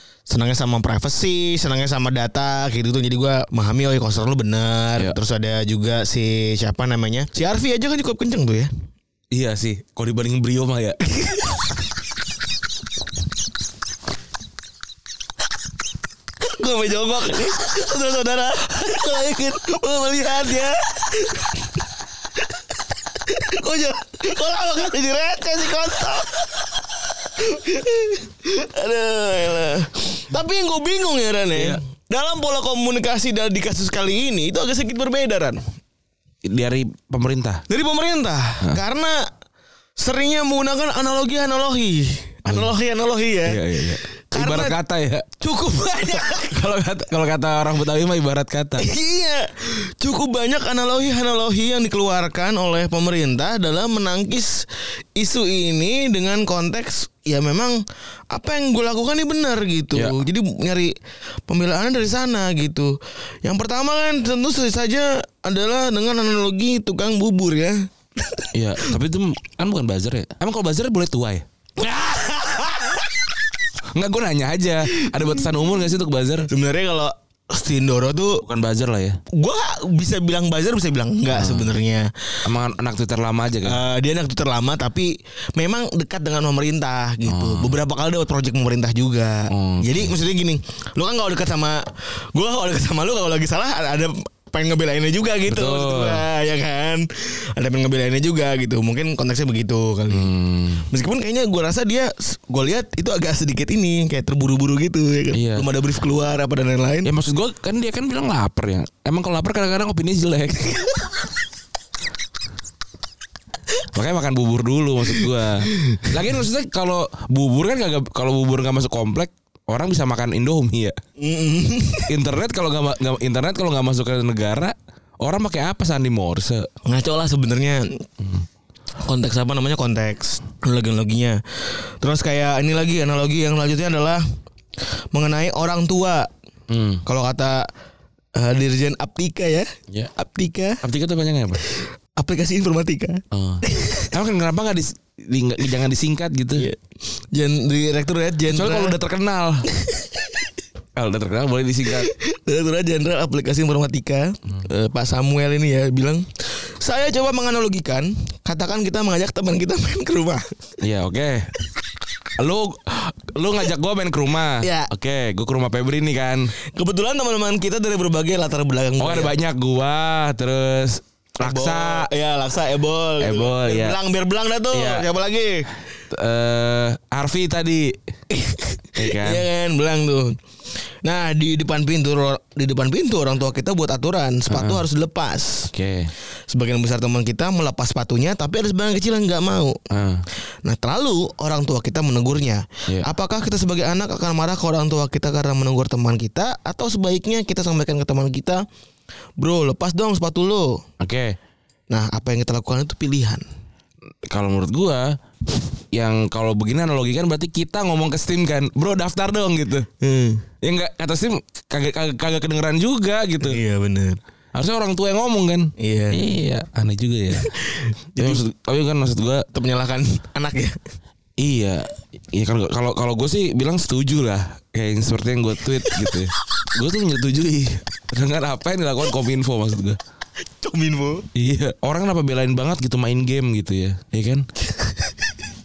senangnya sama privacy, senangnya sama data kayak gitu. Jadi gue memahami oh ya concern lu bener. Iya. Terus ada juga si siapa namanya? Si Arfi aja kan cukup kenceng tuh ya. Iya sih, kalau dibanding Brio mah ya. gue mau jongkok nih saudara-saudara kalau ingin mau melihat ya kok jauh kok lama kali direceh si kontol aduh elah. tapi yang gue bingung ya Ran ya Iya. dalam pola komunikasi dari kasus kali ini itu agak sedikit berbeda Ran Dari pemerintah. dari pemerintah karena seringnya menggunakan analogi analogi analogi analogi ya Iya, iya, iya. Karena- Ibarat kata ya. cukup banyak Kalau kata kalau kata orang Betawi mah ibarat kata. Iya, cukup banyak analogi-analogi yang dikeluarkan oleh pemerintah dalam menangkis isu ini dengan konteks ya memang apa yang gue lakukan ini benar gitu. Ya. Jadi nyari pembelaannya dari sana gitu. Yang pertama kan tentu saja adalah dengan analogi tukang bubur ya. Iya, tapi itu kan bukan buzzer ya. Emang kalau buzzer boleh tua ya? Enggak gue nanya aja Ada batasan umur gak sih untuk buzzer? Sebenarnya kalau Stindoro tuh Bukan buzzer lah ya gue bisa bilang buzzer bisa bilang enggak sebenarnya. Emang anak Twitter lama aja kan? Eh, dia anak Twitter lama tapi memang dekat dengan pemerintah gitu. Beberapa kali dapat proyek pemerintah juga. Oh. Oke. Jadi maksudnya gini, lu kan kalau dekat sama gua kalau dekat sama lu kalau lagi salah ada- ada pengen ngebelainnya juga gitu Betul. maksud gua, ya kan. Ada pengen ngebelainnya juga gitu. Mungkin konteksnya begitu kali. Hmm, Meskipun kayaknya gua rasa dia gua lihat itu agak sedikit ini kayak terburu-buru gitu ya kan. Iya. Belum ada brief keluar apa dan lain-lain. Ya maksud gue kan dia kan bilang lapar ya Emang kalau lapar kadang-kadang opini jelek Makanya makan bubur dulu maksud gua. Lagian maksudnya kalau bubur kan kagak kalau bubur nggak masuk komplek orang bisa makan Indomie ya. Internet kalau nggak ma- nggak- internet kalau nggak masuk ke negara orang pakai apa sandi morse? ngaco lah sebenarnya konteks apa namanya konteks analoginya terus kayak ini lagi analogi yang selanjutnya adalah mengenai orang tua Hmm. kalau kata eh, Dirjen Aptika ya Ya. Aptika Aptika tuh panjangnya apa? aplikasi informatika Oh. Emang kenapa nggak dis- di, nggak- jangan disingkat gitu? Jen Soalnya Direktorat kalau Jenderal udah terkenal. kalau udah terkenal boleh disingkat. Direktur ya, Jenderal Aplikasi Informatika eh, Pak Samuel ini ya bilang saya coba menganalogikan katakan kita mengajak teman kita main ke rumah Iya, oke. Lu lu ngajak gua main ke rumah. Iya. Oke, gua ke rumah Febri nih kan. kebetulan teman-teman kita dari berbagai latar belakang Oh, ada budaya. banyak gua, terus Raksa, Ebol. ya laksa ebol Ebol, biar ya. belang biar belang dah tuh Iya. siapa lagi eh Arfi tadi. Iya kan? Iya kan belang tuh nah di depan pintu di depan pintu orang tua kita buat aturan sepatu harus dilepas Oke. sebagian besar teman kita melepas sepatunya tapi ada sebagian kecil yang nggak mau Ah. Nah, terlalu orang tua kita menegurnya. Iya. Apakah kita sebagai anak akan marah ke orang tua kita karena menegur teman kita atau sebaiknya kita sampaikan ke teman kita, "Bro, lepas dong sepatu lo." Oke. Nah, apa yang kita lakukan itu pilihan. Kalau menurut gua yang kalau begini analogikan berarti kita ngomong ke Steam kan. Bro, daftar dong gitu. Hmm. Ya enggak kata Steam kagak kagak, kagak kedengeran juga gitu. Iya, benar. Harusnya orang tua yang ngomong kan. Iya. Iya, aneh juga ya. Tapi maksud, tapi kan maksud gua Untuk menyalahkan anak ya. iya, iya kalau kalau kalau gue sih bilang setuju lah, kayak yang seperti yang gue tweet gitu. ya. Gue tuh menyetujui dengan apa yang dilakukan Kominfo maksud gue. Cominfo. Iya, orang kenapa belain banget gitu main game gitu ya, ya kan?